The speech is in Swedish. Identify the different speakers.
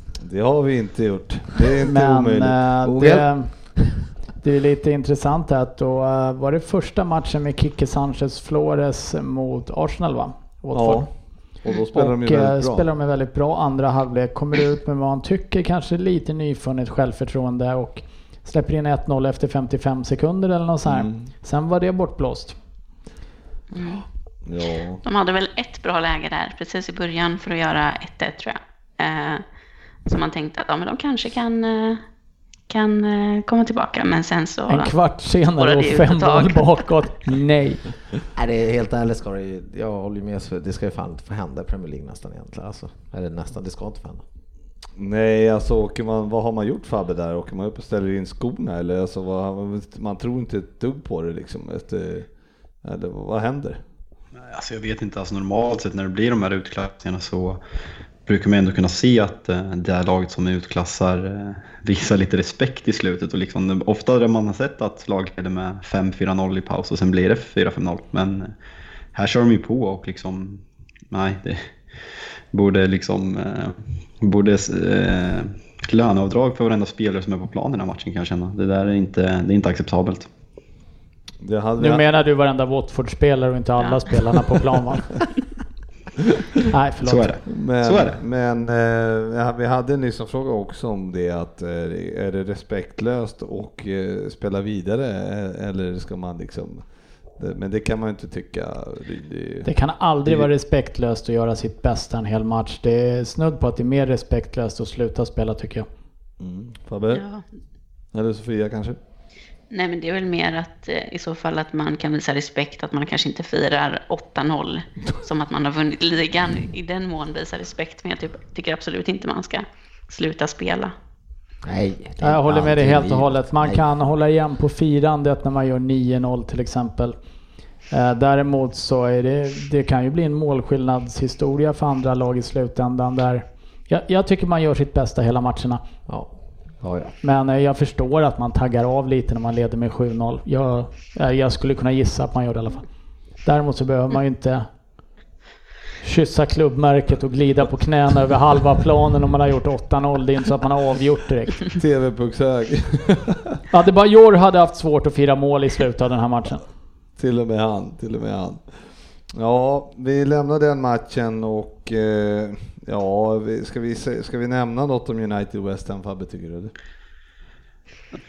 Speaker 1: Det har vi inte gjort. Det är inte
Speaker 2: Men
Speaker 1: omöjligt.
Speaker 2: det, det är lite intressant att då eh, var det första matchen med Kike Sanchez Flores mot Arsenal va? Watford.
Speaker 1: Ja, och då spelar de
Speaker 2: och
Speaker 1: ju
Speaker 2: eh,
Speaker 1: väldigt bra.
Speaker 2: spelar de väldigt bra. Andra halvlek kommer ut med vad man tycker kanske lite nyfunnet självförtroende och släpper in 1-0 efter 55 sekunder eller något så här.
Speaker 1: Mm.
Speaker 2: Sen var det bortblåst.
Speaker 1: Ja,
Speaker 3: De hade väl ett bra läge där precis i början för att göra 1-1 tror jag. Eh, så man tänkte att ja, men de kanske kan, eh, kan eh, komma tillbaka. Men sen så...
Speaker 2: En kvart senare och fem
Speaker 3: ett
Speaker 2: mål bakåt. Nej.
Speaker 4: Nej, det är helt ärligt ska det ju, jag håller med, för det ska ju fan inte få hända i Premier League nästan egentligen. Alltså, eller nästan, det ska inte få hända.
Speaker 1: nej alltså åker man, vad har man gjort Fabbe där? Åker man upp och ställer in skorna eller alltså vad, man tror inte ett dugg på det liksom. Efter, eller vad händer?
Speaker 5: Nej, Alltså jag vet inte, alltså normalt sett när det blir de här utklassningarna så brukar man ändå kunna se att eh, det här laget som utklassar eh, visar lite respekt i slutet. Och liksom, ofta har man sett att lag leder med 5-4-0 i paus och sen blir det 4-5-0. Men eh, här kör de ju på och liksom, nej, det borde liksom, borde eh, löneavdrag för varenda spelare som är på plan i den här matchen kan jag känna. Det där är inte, det är inte acceptabelt.
Speaker 1: Det hade
Speaker 2: Nu menar du varenda Watford-spelare och inte alla
Speaker 3: Ja.
Speaker 2: spelarna på plan va? Nej, förlåt.
Speaker 5: Så är det.
Speaker 1: Men,
Speaker 5: Så är det.
Speaker 1: men eh, vi hade en fråga också om det att eh, är det respektlöst och eh, spela vidare eh, eller ska man liksom det, men det kan man ju inte tycka. Det, det,
Speaker 2: Det kan aldrig
Speaker 1: Det-
Speaker 2: vara respektlöst att göra sitt bästa en hel match. Det är snudd på att det är mer respektlöst att sluta spela tycker jag.
Speaker 1: mm. Fabbe?
Speaker 3: Ja.
Speaker 1: Eller Sofia kanske?
Speaker 3: Nej, men det är väl mer att eh, i så fall att man kan visa respekt, att man kanske inte firar 8-0 som att man har vunnit ligan. I den mån visa respekt, men jag typ, tycker absolut inte man ska sluta spela.
Speaker 4: Nej.
Speaker 2: Jag håller med dig helt och hållet. Man
Speaker 4: Nej.
Speaker 2: kan hålla igen på firandet när man gör 9-0 till exempel. Eh, Däremot så är det, det kan ju bli en målskillnadshistoria för andra lag i slutändan där jag, jag tycker man gör sitt bästa hela matcherna.
Speaker 4: Ja. Ja, ja.
Speaker 2: Men eh, jag förstår att man taggar av lite när man leder med 7-0. Jag, eh, jag skulle kunna gissa att man gör det i alla fall. Däremot så behöver man ju inte kyssa klubbmärket och glida på knäna över halva planen om man har gjort 8-0. Det är inte så att man har avgjort direkt.
Speaker 1: TV-puckshög.
Speaker 2: Adebayor hade haft svårt att fira mål i slutet av den här matchen.
Speaker 1: till och med han, till och med han. Ja, vi lämnar den matchen och eh, ja, ska vi, ska vi nämna något om United West Ham Fabbe tycker du?